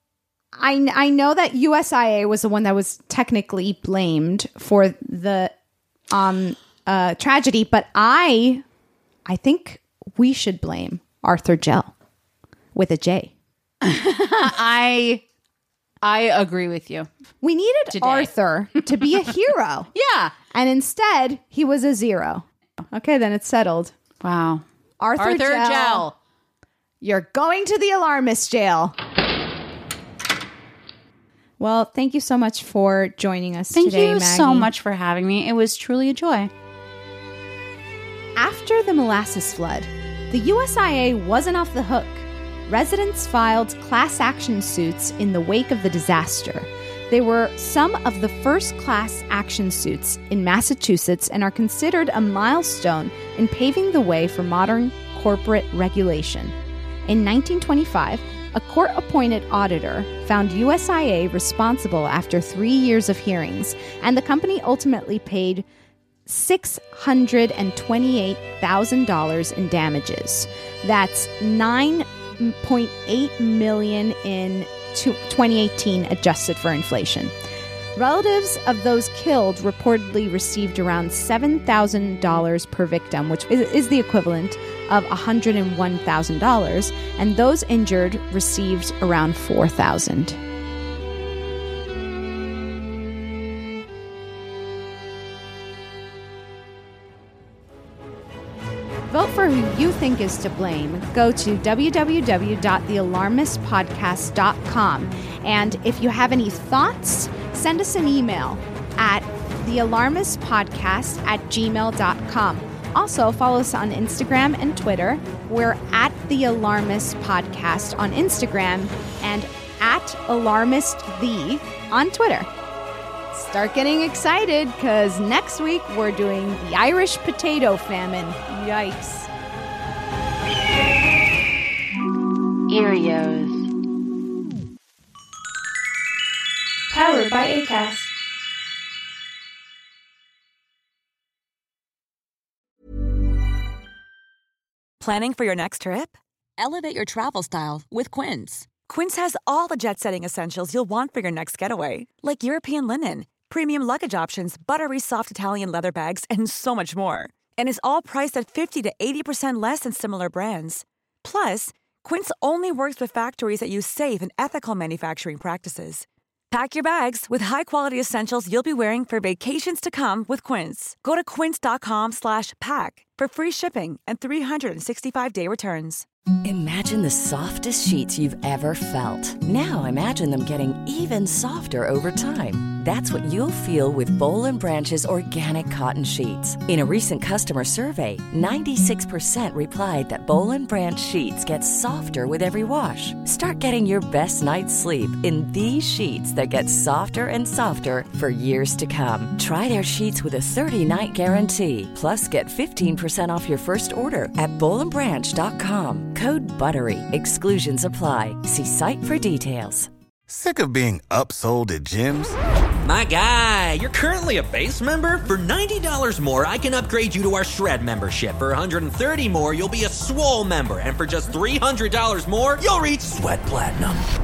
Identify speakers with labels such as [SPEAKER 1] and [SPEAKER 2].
[SPEAKER 1] I kn- I know that USIA was the one that was technically blamed for the um uh tragedy, but I I think we should blame Arthur Gel with a J.
[SPEAKER 2] I I agree with you.
[SPEAKER 1] We needed
[SPEAKER 2] Today.
[SPEAKER 1] Arthur to be a hero.
[SPEAKER 2] Yeah.
[SPEAKER 1] And instead, he was a zero. Okay, then it's settled.
[SPEAKER 2] Wow.
[SPEAKER 1] Arthur,
[SPEAKER 2] Arthur
[SPEAKER 1] Gel,
[SPEAKER 2] Gel.
[SPEAKER 1] you're going to the alarmist jail. Well, thank you so much for joining us
[SPEAKER 2] Thank
[SPEAKER 1] today,
[SPEAKER 2] you
[SPEAKER 1] Maggie.
[SPEAKER 2] so much for having me. It was truly a joy.
[SPEAKER 1] After the molasses flood, the USIA wasn't off the hook. Residents filed class action suits in the wake of the disaster. They were some of the first class action suits in Massachusetts and are considered a milestone in paving the way for modern corporate regulation. In 1925, a court appointed auditor found USIA responsible after three years of hearings, and the company ultimately paid $628,000 in damages. That's 9.8 million in two- 2018 adjusted for inflation. Relatives of those killed reportedly received around $7,000 per victim, which is, is the equivalent of $101,000, and those injured received around 4000 dollars Vote for who you think is to blame. Go to www.thealarmistpodcast.com. And if you have any thoughts, send us an email at thealarmistpodcast at gmail.com. Also, follow us on Instagram and Twitter. We're at The Alarmist Podcast on Instagram and at Alarmist The on Twitter. Start getting excited because next week we're doing the Irish potato famine. Yikes.
[SPEAKER 3] Erios.
[SPEAKER 4] Powered by ACAST.
[SPEAKER 5] Planning for your next trip? Elevate your travel style with Quince. Quince has all the jet setting essentials you'll want for your next getaway, like European linen, premium luggage options, buttery soft Italian leather bags, and so much more. And is all priced at 50 to 80% less than similar brands. Plus, Quince only works with factories that use safe and ethical manufacturing practices. Pack your bags with high-quality essentials you'll be wearing for vacations to come with Quince. Go to quince.com/pack for free shipping and 365-day returns.
[SPEAKER 6] Imagine the softest sheets you've ever felt. Now imagine them getting even softer over time. That's what you'll feel with Bowl and Branch's organic cotton sheets. In a recent customer survey, 96% replied that Bowl and Branch sheets get softer with every wash. Start getting your best night's sleep in these sheets that get softer and softer for years to come. Try their sheets with a 30-night guarantee. Plus, get 15% off your first order at bowlandbranch.com. Code BUTTERY. Exclusions apply. See site for details.
[SPEAKER 7] Sick of being upsold at gyms?
[SPEAKER 8] My guy, you're currently a base member. For $90 more, I can upgrade you to our Shred membership. For $130 more, you'll be a swole member. And for just $300 more, you'll reach Sweat Platinum.